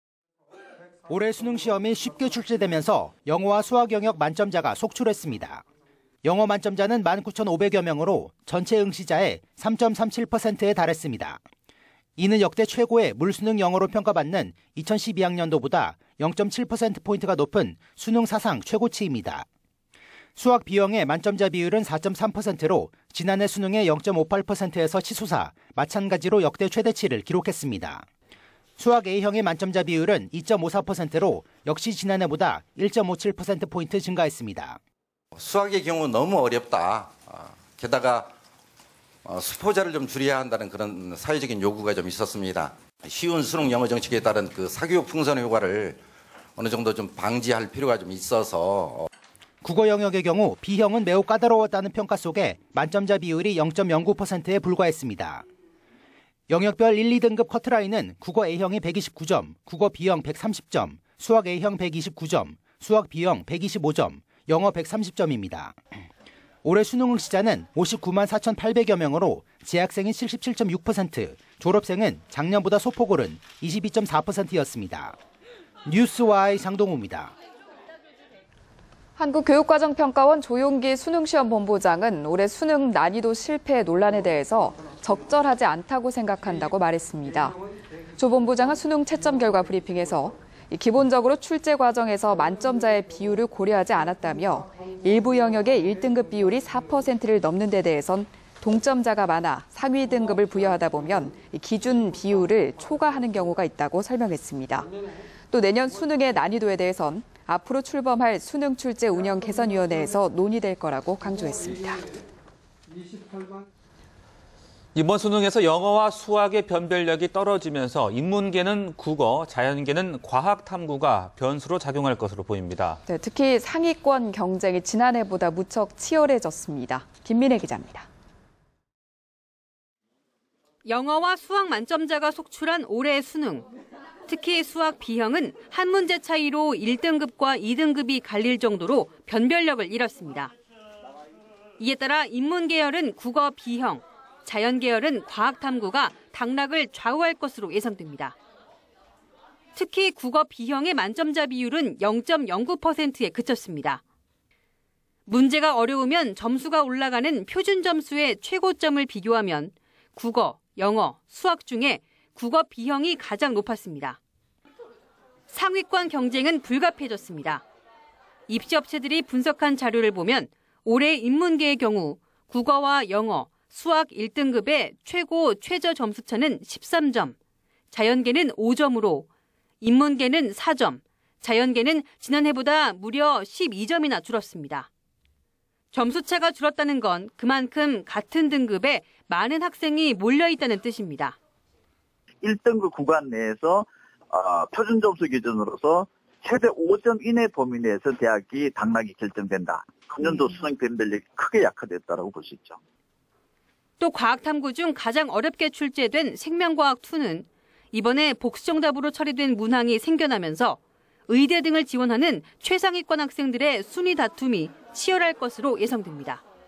올해 수능 시험이 쉽게 출제되면서 영어와 수학 영역 만점자가 속출했습니다. 영어 만점자는 19,500여 명으로 전체 응시자의 3.37%에 달했습니다. 이는 역대 최고의 물수능 영어로 평가받는 2012학년도보다 0.7%포인트가 높은 수능 사상 최고치입니다. 수학 비형의 만점자 비율은 4.3%로 지난해 수능의 0.58%에서 치솟아 마찬가지로 역대 최대치를 기록했습니다. 수학 A형의 만점자 비율은 2.54%로 역시 지난해보다 1.57%포인트 증가했습니다. 수학의 경우 너무 어렵다. 아, 게다가 어, 수포자를 좀 줄여야 한다는 그런 사회적인 요구가 좀 있었습니다. 쉬운 수능 영어 정책에 따른 그 사교육 풍선 효과를 어느 정도 좀 방지할 필요가 좀 있어서 국어 영역의 경우 B형은 매우 까다로웠다는 평가 속에 만점자 비율이 0.09%에 불과했습니다. 영역별 1, 2등급 커트라인은 국어 A형이 129점, 국어 B형 130점, 수학 A형 129점, 수학 B형 125점, 영어 130점입니다. 올해 수능 응시자는 59만 4,800여 명으로 재학생이 77.6%, 졸업생은 작년보다 소폭 오른 22.4%였습니다. 뉴스와의 장동우입니다. 한국교육과정평가원 조용기 수능시험 본부장은 올해 수능 난이도 실패 논란에 대해서 적절하지 않다고 생각한다고 말했습니다. 조 본부장은 수능 채점 결과 브리핑에서 기본적으로 출제 과정에서 만점자의 비율을 고려하지 않았다며 일부 영역의 1등급 비율이 4%를 넘는 데 대해선 동점자가 많아 상위 등급을 부여하다 보면 기준 비율을 초과하는 경우가 있다고 설명했습니다. 또 내년 수능의 난이도에 대해선 앞으로 출범할 수능 출제 운영 개선위원회에서 논의될 거라고 강조했습니다. 이번 수능에서 영어와 수학의 변별력이 떨어지면서 인문계는 국어, 자연계는 과학 탐구가 변수로 작용할 것으로 보입니다. 네, 특히 상위권 경쟁이 지난해보다 무척 치열해졌습니다. 김민혜 기자입니다. 영어와 수학 만점자가 속출한 올해의 수능. 특히 수학 B형은 한 문제 차이로 1등급과 2등급이 갈릴 정도로 변별력을 잃었습니다. 이에 따라 인문 계열은 국어 B형, 자연계열은 과학탐구가 당락을 좌우할 것으로 예상됩니다. 특히 국어 B형의 만점자 비율은 0.09%에 그쳤습니다. 문제가 어려우면 점수가 올라가는 표준 점수의 최고점을 비교하면 국어, 영어, 수학 중에 국어 B형이 가장 높았습니다. 상위권 경쟁은 불가피해졌습니다. 입시업체들이 분석한 자료를 보면 올해 인문계의 경우 국어와 영어, 수학 1등급의 최고 최저 점수차는 13점, 자연계는 5점으로 인문계는 4점, 자연계는 지난해보다 무려 12점이나 줄었습니다. 점수차가 줄었다는 건 그만큼 같은 등급에 많은 학생이 몰려 있다는 뜻입니다. 1등급 구간 내에서 어, 표준 점수 기준으로서 최대 5점 이내 범위 내에서 대학이 당락이 결정된다. 금년도 수능 변별력이 크게 약화됐다고 볼 수 있죠. 또 과학탐구 중 가장 어렵게 출제된 생명과학2는 이번에 복수정답으로 처리된 문항이 생겨나면서 의대 등을 지원하는 최상위권 학생들의 순위 다툼이 치열할 것으로 예상됩니다.